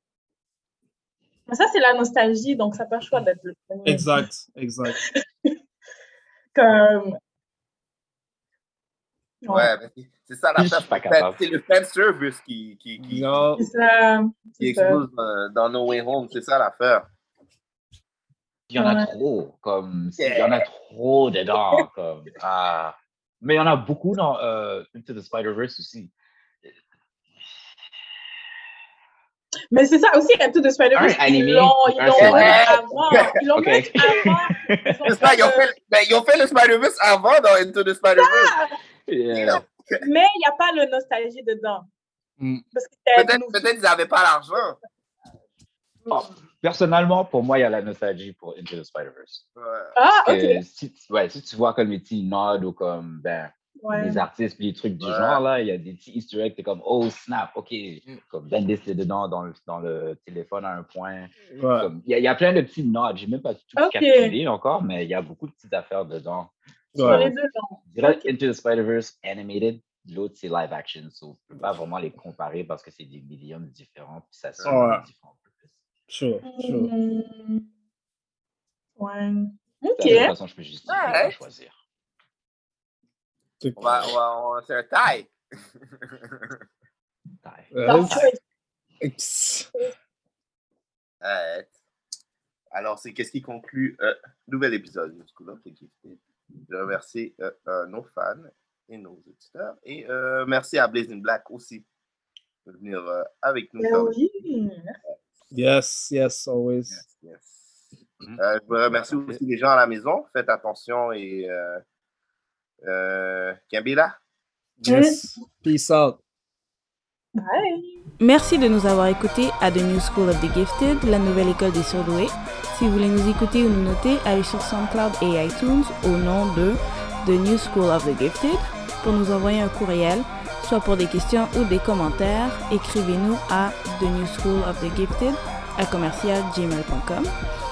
Mais ça, c'est la nostalgie, donc ça n'a pas le choix d'être le premier. Exact. Exact. Comme... Ouais, mais c'est ça la suis pas fin. capable. C'est le fanservice qui, qui, qui, C'est ça. qui c'est ça. explose euh, dans No Way Home, c'est ça l'affaire. Il y en a Ouais. trop, comme il y en a trop dedans, comme ah. Mais il y en a beaucoup dans euh, Into the Spider Verse aussi. Mais c'est ça aussi, Into the Spider-Verse. Un Ils animé, l'ont ils un l'ont série. mis avant. Ils l'ont Ok. mis avant. C'est ça, ils ont fait, ben, ils ont fait le Spider-Verse avant dans Into the Spider-Verse. euh, Yeah. Mais il n'y a pas le nostalgie dedans. Mm. Parce que c'était Peut-être peut-être qu'ils n'avaient pas l'argent. Personnellement, pour moi, il y a la nostalgie pour Into the Spider Verse. Ah, Parce que ok. si, tu- ouais, si tu vois comme les petits nods ou comme ben, Ouais. les artistes puis les trucs du Ouais. genre là, il y a des petits Easter eggs, t'es comme oh snap, ok, Mm. comme Bendis était dedans dans le, dans le téléphone à un point. Ouais. Comme, Il y, a- il y a plein de petits nods, j'ai même pas tout Ok. calculé encore, mais il y a beaucoup de petites affaires dedans. Sur les deux langues. Je dirais Into the Spider-Verse animated, l'autre c'est live action. So, je peux pas vraiment les comparer parce que c'est des médiums différents. Puis ça se Ouais. différent. Sure. Sure. Mm. Ouais. Ça, De toute Ok. façon, je peux juste Ouais. choisir. C'est Ouais, ouais, ouais, c'est un taille. Euh, Ouais. Euh, Alors, c'est qu'est-ce qui conclut euh, nouvel épisode de School of the Gifted. Je remercie euh, euh, nos fans et nos auditeurs. Et euh, merci à Blazing Black aussi de venir euh, avec nous. Ben dans- oui. Yes, yes, always. Yes. Euh, je vous remercie aussi les gens à la maison. Faites attention et euh, euh, Kambila. Yes. Peace out. Merci de nous avoir écoutés à The New School of the Gifted, la nouvelle école des surdoués. Si vous voulez nous écouter ou nous noter, allez sur SoundCloud et iTunes au nom de The New School of the Gifted pour nous envoyer un courriel, soit pour des questions ou des commentaires. Écrivez-nous à The New School of the Gifted à commercialgmail.com.